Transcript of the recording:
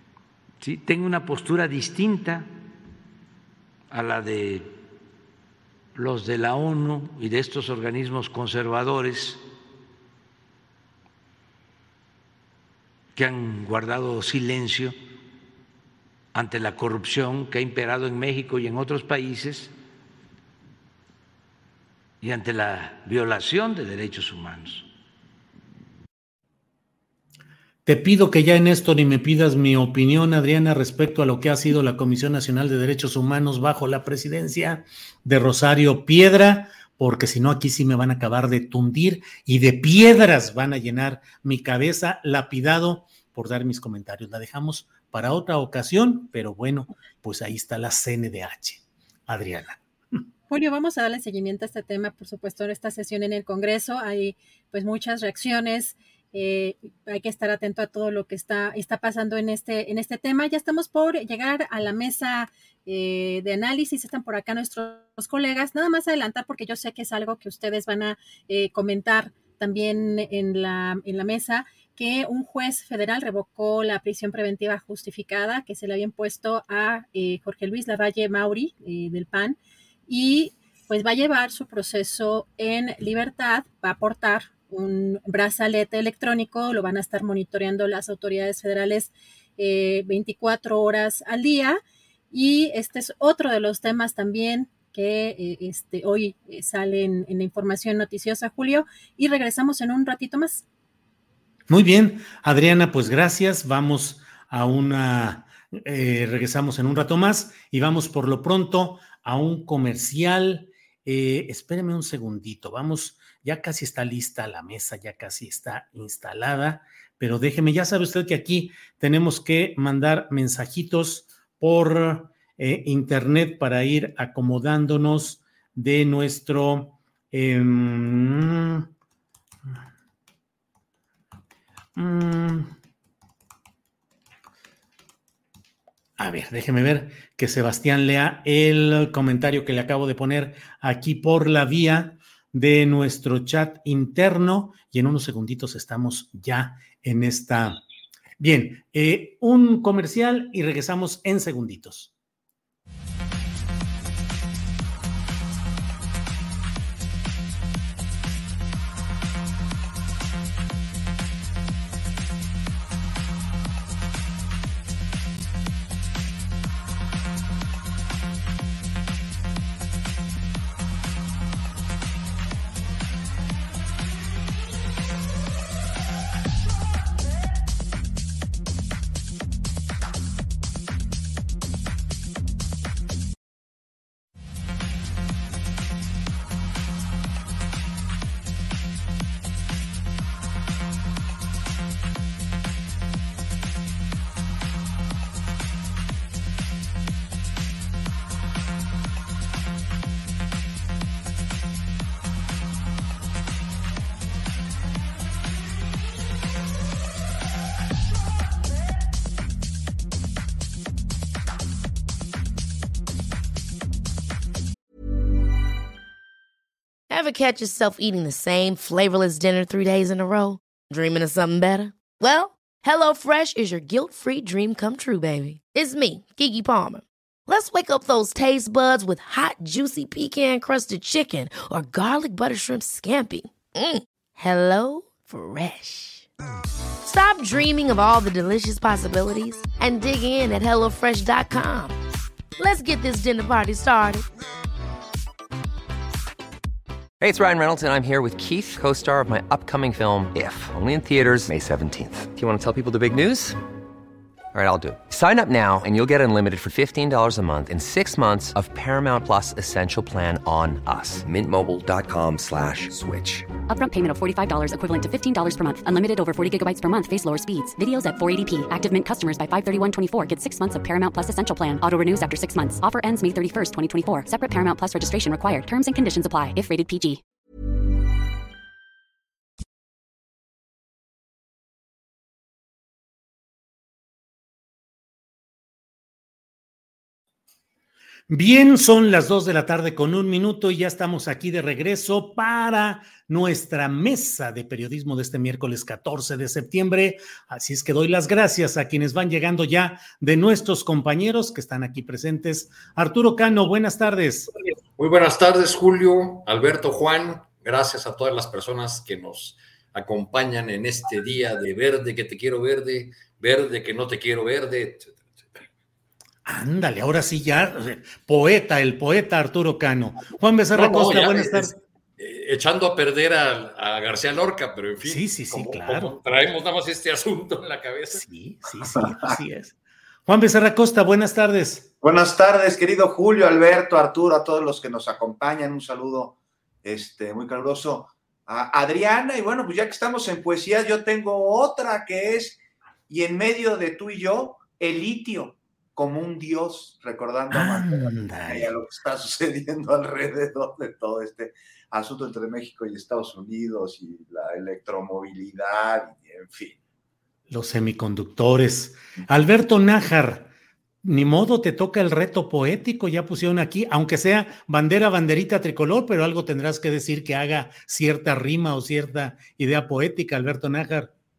¿sí? tenga una postura distinta a la de los de la ONU y de estos organismos conservadores que han guardado silencio ante la corrupción que ha imperado en México y en otros países y ante la violación de derechos humanos. Te pido que ya en esto ni me pidas mi opinión, Adriana, respecto a lo que ha sido la Comisión Nacional de Derechos Humanos bajo la presidencia de Rosario Piedra, porque si no aquí sí me van a acabar de tundir y de piedras van a llenar mi cabeza, lapidado por dar mis comentarios. La dejamos para otra ocasión, pero bueno, pues ahí está la CNDH. Adriana. Julio, vamos a darle seguimiento a este tema, por supuesto, en esta sesión en el Congreso. Hay pues muchas reacciones. Eh, hay que estar atento a todo lo que está, está pasando en este, en este tema. Ya estamos por llegar a la mesa eh, de análisis. Están por acá nuestros colegas. Nada más adelantar porque yo sé que es algo que ustedes van a eh, comentar también en la, en la mesa que un juez federal revocó la prisión preventiva justificada que se le había impuesto a Jorge Luis Lavalle Mauri del PAN y pues va a llevar su proceso en libertad, va a aportar un brazalete electrónico, lo van a estar monitoreando las autoridades federales 24 eh, horas al día y este es otro de los temas también que este, hoy salen en la información noticiosa, Julio, y regresamos en un ratito más. Muy bien, Adriana, pues gracias. Vamos a una, eh, regresamos en un rato más y vamos por lo pronto a un comercial. Eh, espéreme un segundito, vamos, ya casi está lista la mesa, ya casi está instalada, pero déjeme, ya sabe usted que aquí tenemos que mandar mensajitos por eh, internet para ir acomodándonos de nuestro... Em, Mm. A ver, déjeme ver que Sebastián lea el comentario que le acabo de poner aquí por la vía de nuestro chat interno y en unos segunditos estamos ya en esta. Bien, eh, un comercial y regresamos en segunditos. Catch yourself eating the same flavorless dinner three days in a row? Dreaming of something better? Well, HelloFresh is your guilt-free dream come true, baby. It's me, Kiki Palmer. Let's wake up those taste buds with hot, juicy pecan-crusted chicken or garlic butter shrimp scampi. Mm. Hello Fresh. Stop dreaming of all the delicious possibilities and dig in at HelloFresh.com. Let's get this dinner party started. Hey, it's Ryan Reynolds, and I'm here with Keith, co star of my upcoming film, If, only in theaters, May 17th. Do you want to tell people the big news? All right, I'll do it. Sign up now and you'll get unlimited for $15 a month in six months of Paramount Plus Essential Plan on us. Mintmobile.com slash switch. Upfront payment of $45 equivalent to $15 per month. Unlimited over 40 gigabytes per month. Face lower speeds. Videos at 480p. Active Mint customers by 531.24 get six months of Paramount Plus Essential Plan. Auto renews after six months. Offer ends May 31st, 2024. Separate Paramount Plus registration required. Terms and conditions apply if rated PG. Bien, son las dos de la tarde con un minuto y ya estamos aquí de regreso para nuestra mesa de periodismo de este miércoles 14 de septiembre. Así es que doy las gracias a quienes van llegando ya de nuestros compañeros que están aquí presentes. Arturo Cano, buenas tardes. Muy buenas tardes, Julio, Alberto, Juan. Gracias a todas las personas que nos acompañan en este día de verde que te quiero verde, verde que no te quiero verde, Ándale, ahora sí ya, poeta, el poeta Arturo Cano. Juan Becerra Costa, buenas tardes. Eh, echando a perder a, García Lorca, pero en fin. Sí, sí, sí, claro. traemos nada más este asunto en la cabeza. Sí, sí, sí, así es. Juan Becerra Costa, buenas tardes. Buenas tardes, querido Julio, Alberto, Arturo, a todos los que nos acompañan. Un saludo este, muy caluroso a Adriana. Y bueno, pues ya que estamos en poesía, yo tengo otra que es, y en medio de tú y yo, el litio como un dios, recordando a, lo que está sucediendo alrededor de todo este asunto entre México y Estados Unidos y la electromovilidad, y en fin. Los semiconductores. Alberto Nájar, ni modo te toca el reto poético, ya pusieron aquí, aunque sea bandera, banderita tricolor, pero algo tendrás que decir que haga cierta rima o cierta idea poética, Alberto Nájar.